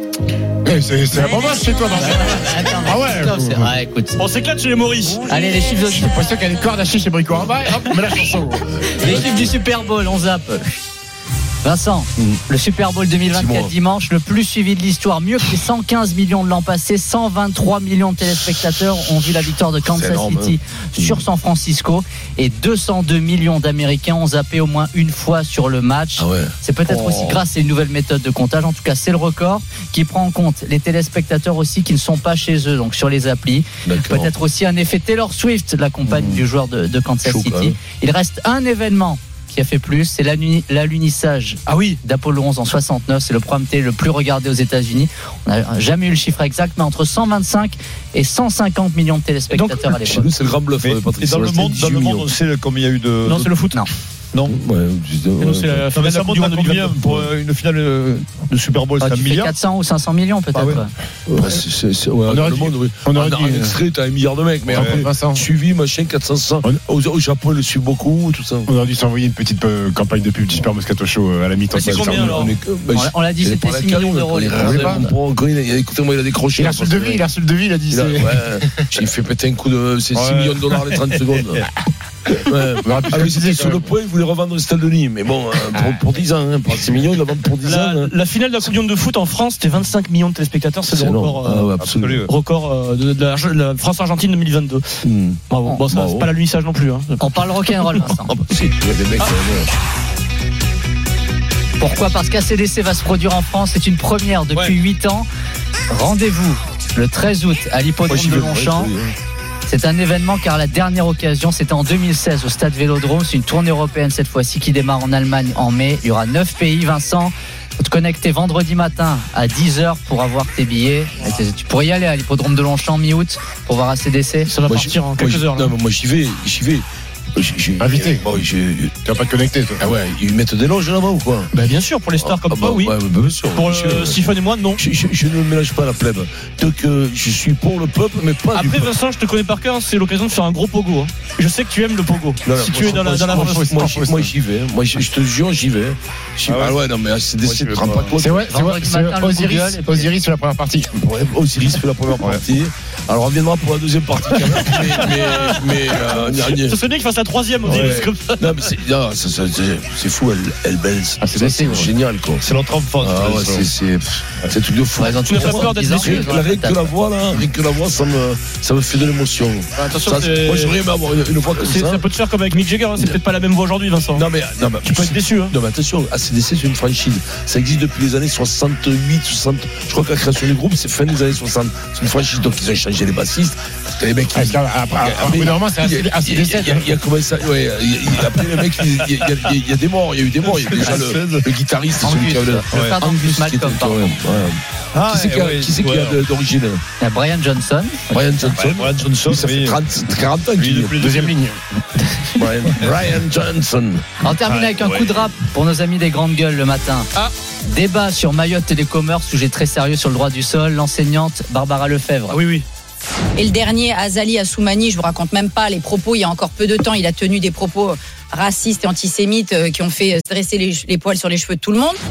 Eh, C'est c'est la province chez toi. Vincent. Attends, Ah ouais. Christophe, c'est- Ah, écoute. On s'éclate chez les Oh, Maurice. Allez, les chiffres, Je suis pas sûr qu'elle ait cordes à chez Bricorama. et Hop, mais la chanson. les chiffres du Super Bowl, on zappe. Vincent, le Super Bowl 2024 dimanche, le plus suivi de l'histoire, mieux que les 115 millions de l'an passé, 123 millions de téléspectateurs ont vu la victoire de Kansas énorme, City sur San Francisco et 202 millions d'Américains ont zappé au moins une fois sur le match. Ah ouais. Oh. C'est peut-être aussi grâce à une nouvelle méthode de comptage. En tout cas, c'est le record qui prend en compte les téléspectateurs aussi qui ne sont pas chez eux, donc sur les applis. D'accord. Peut-être aussi un effet Taylor Swift, la compagne du joueur de, de Kansas Chaud, quand City. même. Il reste un événement qui a fait plus, c'est l'anu- l'alunissage Ah oui. d'Apollo 11 en 69. C'est le programme télé le plus regardé aux États-Unis. On n'a jamais eu le chiffre exact, mais entre 125 et 150 millions de donc, téléspectateurs à Chez l'époque. nous, c'est le grand bluff, Mais euh, Patrice. dans le monde, dans le monde, on sait combien il y a eu de. euh, Non, c'est le foot. Non. Non. Ouais, je- Nous, c'est ouais. la Non, fin mais de la ça Coupe monte du à Monde combien 2022. pour euh, une finale euh, de Super Bowl Ah, C'est un tu fais milliard 400 ou 500 millions peut-être. Ah ouais. Ouais, c'est- c'est- c'est- ouais, On dans aurait le dû- monde, oui. on euh, aurait En- en dû- extrait, t'as un milliard de mecs, mais Attends, après, Vincent. suivi, machin, 400. Au, au Japon, ils le suivent beaucoup, tout ça. On aurait dû s'envoyer une petite euh, campagne de pub du Super Moscato Show euh, à la mi-temps. Mais c'est Ça, combien, ça, alors On est que- bah, On l'a- on l'a dit, c'est c'était pour la 6 millions carrière, d'euros. on les est gars. on est rasé, pas. on prend- quand il a- Écoutez-moi, il a décroché. Il a là, reçu le parce devis, que- il a reçu le devis, il a dit. il a- c'est- ouais, J'ai fait péter un coup de. C'est 6 Ouais. millions de dollars les 30 secondes. Ouais. On aurait pu Ah, le mais préciser, c'était sur quand le même. point, il voulait revendre le stade de Nîmes. Mais bon, euh, pour, pour 10 ans, hein, pour 6 millions, il la vend pour 10 La, ans. hein. la finale de la Coupe du Monde de foot en France, c'était 25 millions de téléspectateurs. C'est le énorme. record, Ah euh, ouais, absolument. absolu. record euh, de, de la, de la France-Argentine 2022. Hmm. Bravo. Bon, ça, Bravo. c'est pas l'alunissage non plus. Hein. On parle rock'n'roll, Vincent. Ah, bah, si, il y a des mecs. euh, Pourquoi Parce qu'ACDC va se produire en France. C'est une première depuis 8 ans. Rendez-vous le 13 août à l'hippodrome moi, j'y de vais, ouais, Longchamp. je vais, hein. C'est un événement car la dernière occasion, c'était en 2016 au stade Vélodrome. C'est une tournée européenne cette fois-ci qui démarre en Allemagne en mai. Il y aura 9 pays, Vincent. Faut te connecter vendredi matin à 10h pour avoir tes billets. Et t'es- Tu pourrais y aller à l'hippodrome de Longchamp mi-août pour voir ACDC. Ça va Moi, partir en Moi, quelques j'y- heures. hein. là. Non, mais moi j'y vais, j'y vais. J'ai- j'ai- Invité. euh, bon, j'ai- Tu vas pas te connecter, toi. Ah ouais, ils mettent des loges là-bas ou quoi Bah, bien sûr, pour les stars comme Ah bah, toi, oui. ouais, bah, bien sûr. Pour Je- euh, Siphon et moi, non. je, je- je ne mélange pas la plèbe. Donc euh, je suis pour le peuple, mais pas du Après, peuple. Vincent, je te connais par cœur, c'est l'occasion de faire un gros pogo. hein. Je sais que tu aimes le pogo. Non, non, si moi, tu es je- dans la, moi, dans la moi, France. moi, moi, moi, j'y vais. hein. Moi, je, je te jure, j'y vais. J'y- Ah ouais Ah ouais, non, mais c'est des Moi, j'y sites, vais tu te rends pas. pas compte. C'est ouais, c'est ouais, Vendredi c'est matin, le Google, Osiris, et puis- Osiris sur la première partie. Ouais, Osiris fait la première partie. Alors on reviendra pour la deuxième partie quand même. mais mais, mais, euh, dernier. Ça serait bien qu'il fasse la troisième au Ouais. début, comme ça. Non, mais c'est, non, ça- ça- c'est- c'est fou, elle, elle belle. Ah, c'est Ça, possible, ouais. génial, quoi. C'est notre enfance. Ah ouais, c'est, c'est, c'est un truc de fou. Ouais, dans tous n'as les pas sens, peur d'être dix ans, déçu, tu Rien vois, rien que t'as- la voix, là, rien que la voix, ça me, ça me fait de l'émotion. Bah, Attention, Ça, c'est- moi, j'aurais aimé avoir une, une voix comme c'est- ça. ça peut te faire comme avec Mick Jagger, hein, c'est peut-être pas la même voix aujourd'hui, Vincent. Non, mais, non, mais, Tu peux être déçu, hein. Non, mais attention, ACDC, c'est une franchise. Ça existe depuis les années 68, 60. Je crois que la création du groupe, c'est fin des années 60. C'est une franchise, donc ils ont changé les bassistes. Parce que les mecs, Ah, ils- c'est- Après, après, normalement, c'est il y a- assez- assez il y a- décès. il y a- hein. il y a comment ça ouais, il y a- il y a- Après, les mecs, il y a- il y a- il y a- il y a des morts. Il y a eu des morts. Il y a déjà le, le guitariste, c'est celui Angus, qui avait le le. frère Angus d'Angus qui était- Malcolm, pardon. ouais, ouais. Ah, Qui c'est qui a- qui c'est qui a de- d'origine Il y a Brian Johnson. Brian Johnson. Brian Johnson, Oui, ça fait oui. 30 40 ans Lui, qu'il y est. depuis le Deuxième ligne. Brian, Brian Johnson. On termine avec un coup de rap pour nos amis des grandes gueules le matin. Débat sur Mayotte et les commerces, sujet très sérieux sur le droit du sol. L'enseignante Barbara Lefebvre. Ah oui, oui. Et le dernier, Azali Assoumani, je vous raconte même pas les propos, il y a encore peu de temps, il a tenu des propos racistes et antisémites euh, qui ont fait euh, dresser les, les poils sur les cheveux de tout le monde.